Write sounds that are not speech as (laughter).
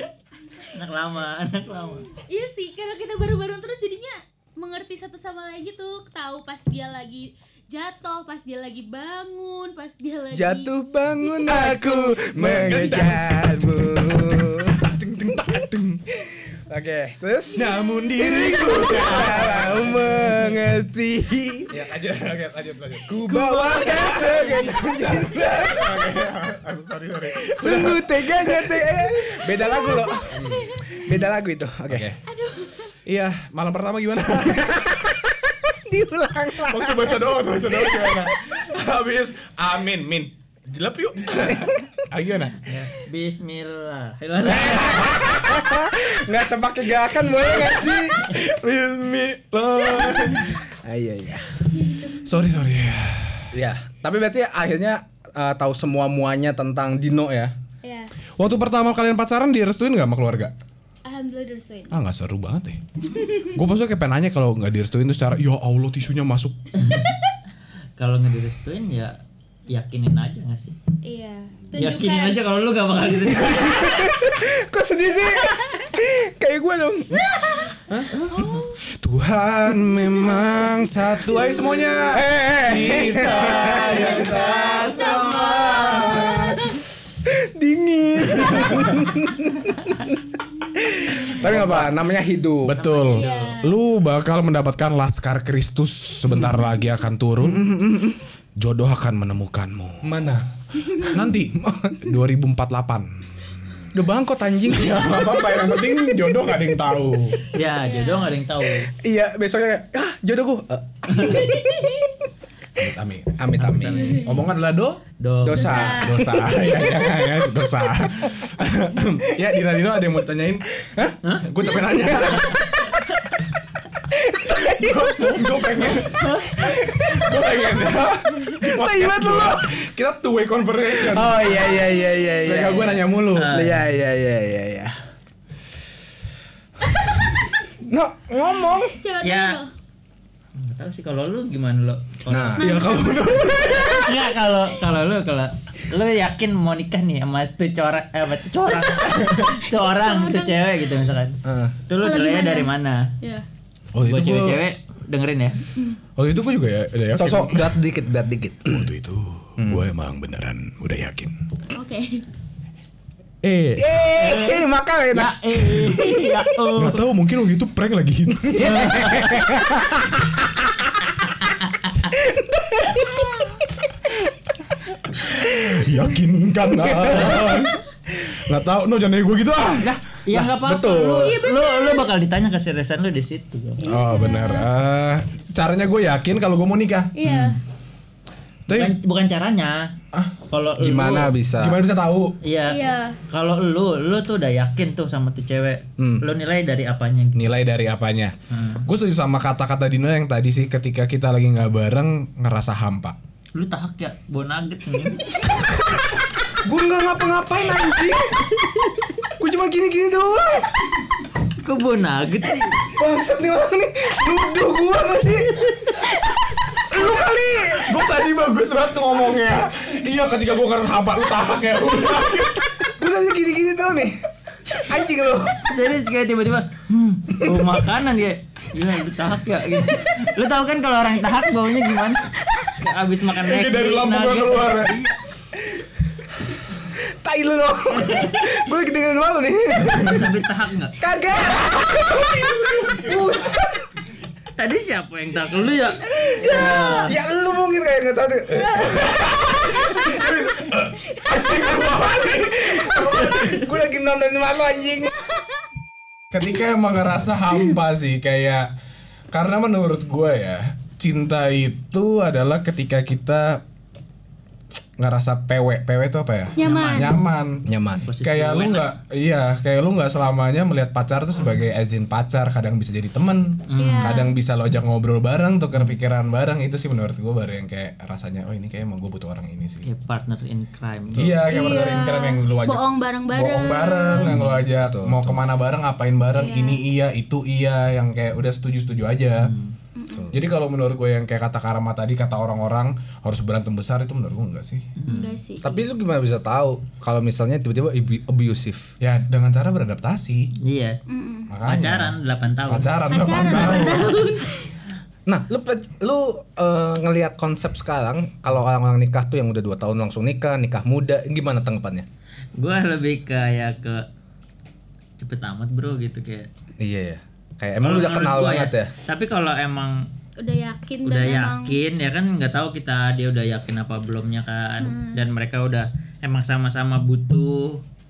anak lama, anak lama. Iya sih, karena kita baru-baru terus jadinya mengerti satu sama lain gitu, tahu pas dia lagi jatuh, pas dia lagi bangun, pas dia lagi Jatuh bangun aku mengejarmu. (laughs) Oke, terus namun diriku kalau mengerti Ya lanjut lanjut lanjut lanjut. ku bawakan segenap cinta. Aku sorry sorry. Sungguh teganya teh. Beda lagu loh. Beda lagu itu. Oke. Iya, malam pertama gimana? Diulang lah. Waktu baca doa, waktu baca doa gimana? Habis amin min. Jelep yuk. Ah gimana? Ya. Bismillah. (laughs) Nggak sepakai gerakan boleh nggak sih? Bismillah. Ah, iya iya. Sorry sorry. Ya, tapi berarti akhirnya eh, tahu semua muanya tentang Dino ya. Ya, Waktu pertama kalian pacaran direstuin nggak sama keluarga? alhamdulillah direstuin. Ah nggak seru banget ya. Gue maksudnya kayak pengen nanya kalau nggak direstuin tuh secara ya Allah tisunya masuk. Kalau ngedirestuin ya yakinin aja gak sih? Iya, Yakinin aja kalau lu gak bakal direstuin. (laughs) Kok sedih sih? Kayak gue dong. Tuhan memang satu. Ayo semuanya. Kita ya. yang tak sama. Dingin. tapi nggak apa, namanya hidup. (laughs) Betul. Iya. Lu bakal mendapatkan laskar Kristus sebentar lagi akan turun. Jodoh akan menemukanmu. Mana? (laughs) Nanti 2048. Udah bangkot anjing. Gak apa-apa yang penting jodoh gak ada yang tahu. ya, jodoh gak ada yang tahu. iya, besoknya ah jodohku. Eh, Amit (laughs) amit. amit amit. Omongan adalah do Do. Dosa. (laughs) dosa ya jangan ya dosa (laughs) ya Dina Dino ada yang mau tanyain Hah? gue capek nanya gue pengen gue pengen ya di podcast gua, kita two way conversation Oh iya iya iya iya. sehingga gue nanya mulu Iya iya iya iya iya. No, ngomong. Coba Ya. dulu. Gak tahu sih kalau lu gimana lo? nah ya kalau (laughs) Enggak kalau kalau lu kalau lu yakin mau nikah nih sama tuh corak eh sama tuh (laughs) corak tuh orang tuh cewek gitu misalkan Ah. tuh lu Kalau nilainya gimana? dari mana Ya. oh buat itu gue cewek-cewek dengerin ya oh itu gue juga ya udah yakin Sosok berat dikit, berat dikit. waktu itu gue emang beneran udah yakin Oke. eh Eh, makan enak. ya eh ya oh (laughs) Gak tahu mungkin waktu itu prank lagi hits Yakinkan kan Gak tahu, no jangan nanya gue gitu ah Lah, ya nggak apa-apa betul. lu, Iya, lu lu bakal ditanya keseriusan lu di situ Oh benar, Eh, caranya gue yakin kalau gue mau nikah Iya. bukan, Tapi bukan caranya kalau lu- Gimana bisa? gimana bisa tahu? Iya. Iya. Kalau lu lu tuh udah yakin tuh sama tuh cewek. Hmm. Lu nilai dari apanya gitu. nilai dari apanya. Hmm. Gue setuju sama kata-kata Dino yang tadi sih ketika kita lagi nggak bareng ngerasa hampa. Lu tahak ya bonaget nih. (laughs) Gue nggak ngapa-ngapain anjing. Gue cuma gini-gini doang. Kok bonaget sih? Bangsat nih orang nih. Nuduh gue nggak sih? Lu kali. gue tadi bagus banget tuh ngomongnya. Iya ketika gue ngerasa hampa lu tahak ya. udah. Gue tadi gini-gini doang nih. Anjing lu. Serius kayak tiba-tiba hmm, bau makanan ya. Gila lu tahak ya gitu. Lu tahu kan kalau orang tahak baunya gimana? Kayak abis makan Ini dari nugget, lambung gue nugget. keluar. Tai lu dong. Gue lagi dengerin malu nih. Sampai tahak enggak? Kagak. Buset. Tadi siapa yang tahak lu ya? Ya lu mungkin kayak nggak tahu. deh. Gue lagi nonton malu anjing. Ketika emang ngerasa hampa sih kayak karena menurut gue ya cinta itu adalah ketika kita ngerasa PW. PW itu apa ya? Nyaman. Nyaman. Nyaman. Posisi Kayak lu enak. nggak, iya, kayak lu nggak selamanya melihat pacar tuh sebagai izin pacar. Kadang bisa jadi temen, Iya. kadang bisa lo ajak ngobrol bareng, tukar pikiran bareng. Itu sih menurut gue baru yang kayak rasanya, oh ini kayak emang gue butuh orang ini sih. kayak Eh, partner in crime Iya, kayak partner in crime yang lu ajak Bohong bareng-bareng. bohong bareng yang lo ajak mau kemana bareng ngapain bareng ini iya itu iya yang kayak udah setuju setuju aja Hmm. jadi kalau menurut gue yang kayak kata Karma tadi kata orang-orang harus berantem besar itu menurut gue enggak sih Enggak sih. Tapi lu gimana bisa tahu kalau misalnya tiba-tiba ibu- abusive? ya dengan cara beradaptasi iya makanya pacaran 8 tahun pacaran Pacaran pacaran delapan tahun. Nah, lu pe- lu eh, ngelihat konsep sekarang kalau orang-orang nikah tuh yang udah 2 tahun langsung nikah, nikah muda, gimana tanggapannya? gue lebih kayak ke cepet amat bro gitu kayak Iya ya. Kayak emang lu udah Kalau kenal menurut gua banget ya. tapi kalau emang Udah yakin dan udah emang yakin ya kan nggak tahu kita dia udah yakin apa belumnya kan Hmm. dan mereka udah emang sama-sama butuh